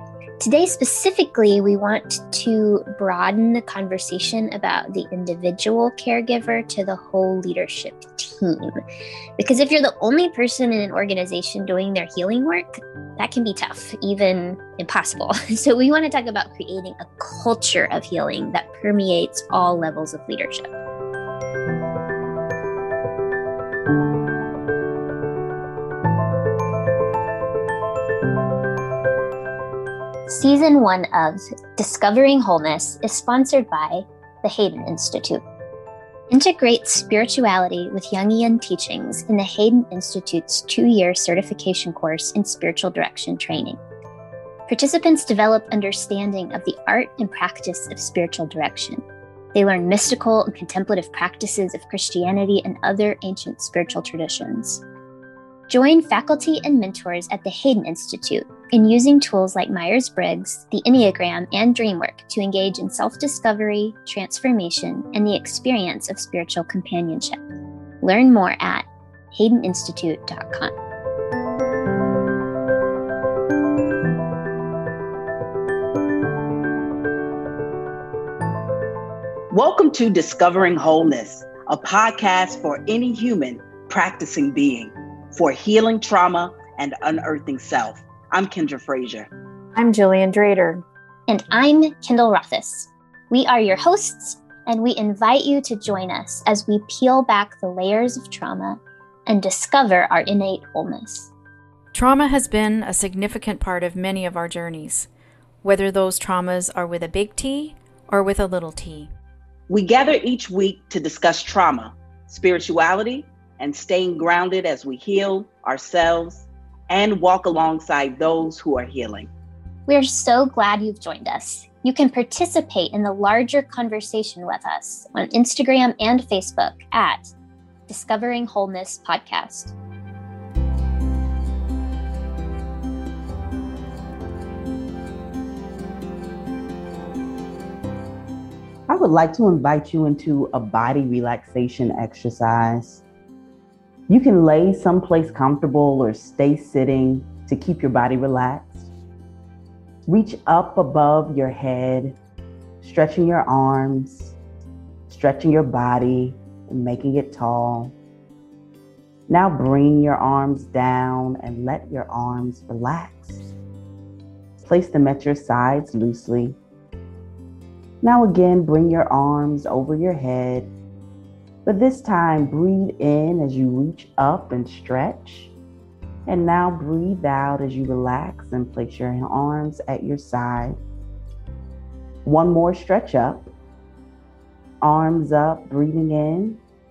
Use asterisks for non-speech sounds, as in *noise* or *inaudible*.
Today, specifically, we want to broaden the conversation about the individual caregiver to the whole leadership team. Because if you're the only person in an organization doing their healing work, that can be tough, even impossible. *laughs* So, we want to talk about creating a culture of healing that permeates all levels of leadership. Season one of Discovering Wholeness is sponsored by the Haden Institute. Integrate spirituality with Jungian teachings in the Haden Institute's two year certification course in spiritual direction training. Participants develop understanding of the art and practice of spiritual direction. They learn mystical and contemplative practices of Christianity and other ancient spiritual traditions. Join faculty and mentors at the Haden Institute in using tools like Myers Briggs, the Enneagram, and Dreamwork to engage in self discovery, transformation, and the experience of spiritual companionship. Learn more at hadeninstitute.com. Welcome to Discovering Wholeness, a podcast for any human practicing being for healing trauma and unearthing self. I'm Kendra Frazier. I'm Jillian Drader. And I'm Kendall Rothis. We are your hosts, and we invite you to join us as we peel back the layers of trauma and discover our innate wholeness. Trauma has been a significant part of many of our journeys, whether those traumas are with a big T or with a little t. We gather each week to discuss trauma, spirituality, and staying grounded as we heal ourselves and walk alongside those who are healing. We are so glad you've joined us. You can participate in the larger conversation with us on Instagram and Facebook at Discovering Wholeness Podcast. I would like to invite you into a body relaxation exercise. You can lay someplace comfortable or stay sitting to keep your body relaxed. Reach up above your head, stretching your arms, stretching your body, and making it tall. Now bring your arms down and let your arms relax. Place them at your sides loosely. Now again, bring your arms over your head but this time, breathe in as you reach up and stretch. And now breathe out as you relax and place your arms at your side. One more stretch up. Arms up, breathing in.